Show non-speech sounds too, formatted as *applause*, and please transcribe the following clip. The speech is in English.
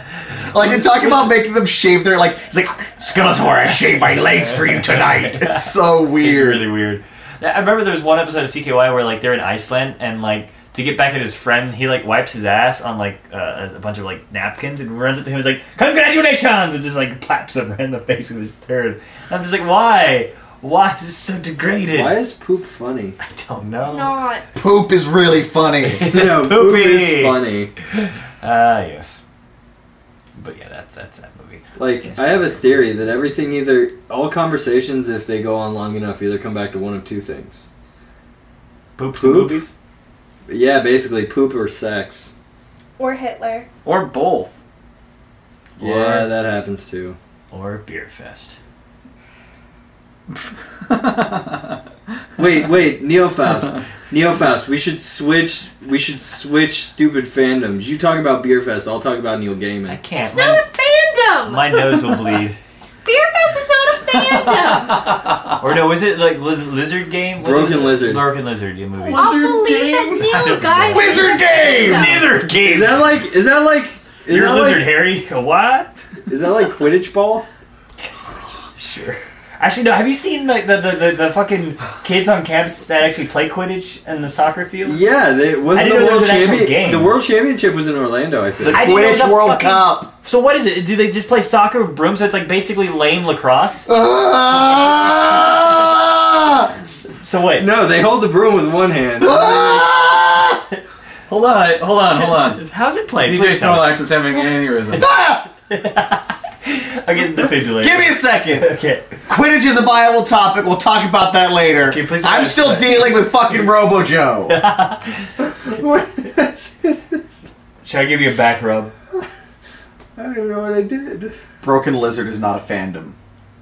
Like they talk about making them shave their like it's like Skeletor, I shave my legs for you tonight. *laughs* It's so It's weird. really weird. I remember there was one episode of CKY where like they're in Iceland and like to get back at his friend, he like wipes his ass on like uh, a bunch of like napkins and runs up to him. He's like, "Congratulations!" and just like *laughs* claps him right in the face with his turd. And I'm just like, why? Why is this so degraded? Why is poop *laughs* funny? *laughs* I don't know. *laughs* Not. Poop is really *laughs* funny. no, poop Poopy. is funny. Ah, yes. But yeah, that's that's that movie. Like Yes, I have a yes. theory that everything either all conversations if they go on long enough either come back to one of two things. Poops and Poop? boobies, But yeah, basically poop or sex. Or Hitler. Or both. Yeah, that happens too. or beer *laughs* fest. Wait, wait, *laughs* Neofaust. Neofaust, we should switch we should switch stupid fandoms. You talk about Beer Fest, I'll talk about Neil I Gaiman. can't. It's not a My, fandom! my nose will bleed. Beer Fest is not a fandom! Or no, is it like Liz- Lizard Game? What Broken is it? Lizard. Broken Lizard, you movie. I'll believe that Neil Guy Wizard Game! Lizard Game! Is that like is that like is You're that a like- lizard, Harry. *laughs* What? is that like Quidditch ball? Sure. Actually, no. Have you seen like the, the, the, the fucking kids on campus that actually play Quidditch in the soccer field? Yeah, they I wasn't the didn't know there world was an actual champion. game. The world championship was in Orlando, I The think. I didn't know Quidditch the World fucking- Cup. So what is it? Do they just play soccer with brooms? So it's like basically lame lacrosse. Ah! So wait, No, they hold the broom with one hand. Ah! Hold on, hold on, hold on. how's it played? DJ Please tell me. Snorlax is having *laughs* an aneurysm. Ah! I'm getting defibrillated. Give me a second. Okay. Quidditch is a viable topic. We'll talk about that later. Okay, please I'm don't still explain. dealing with *laughs* fucking Robo Joe. *laughs* *laughs* Should I give you a back rub? I don't even know what I did. Broken Lizard is not a fandom.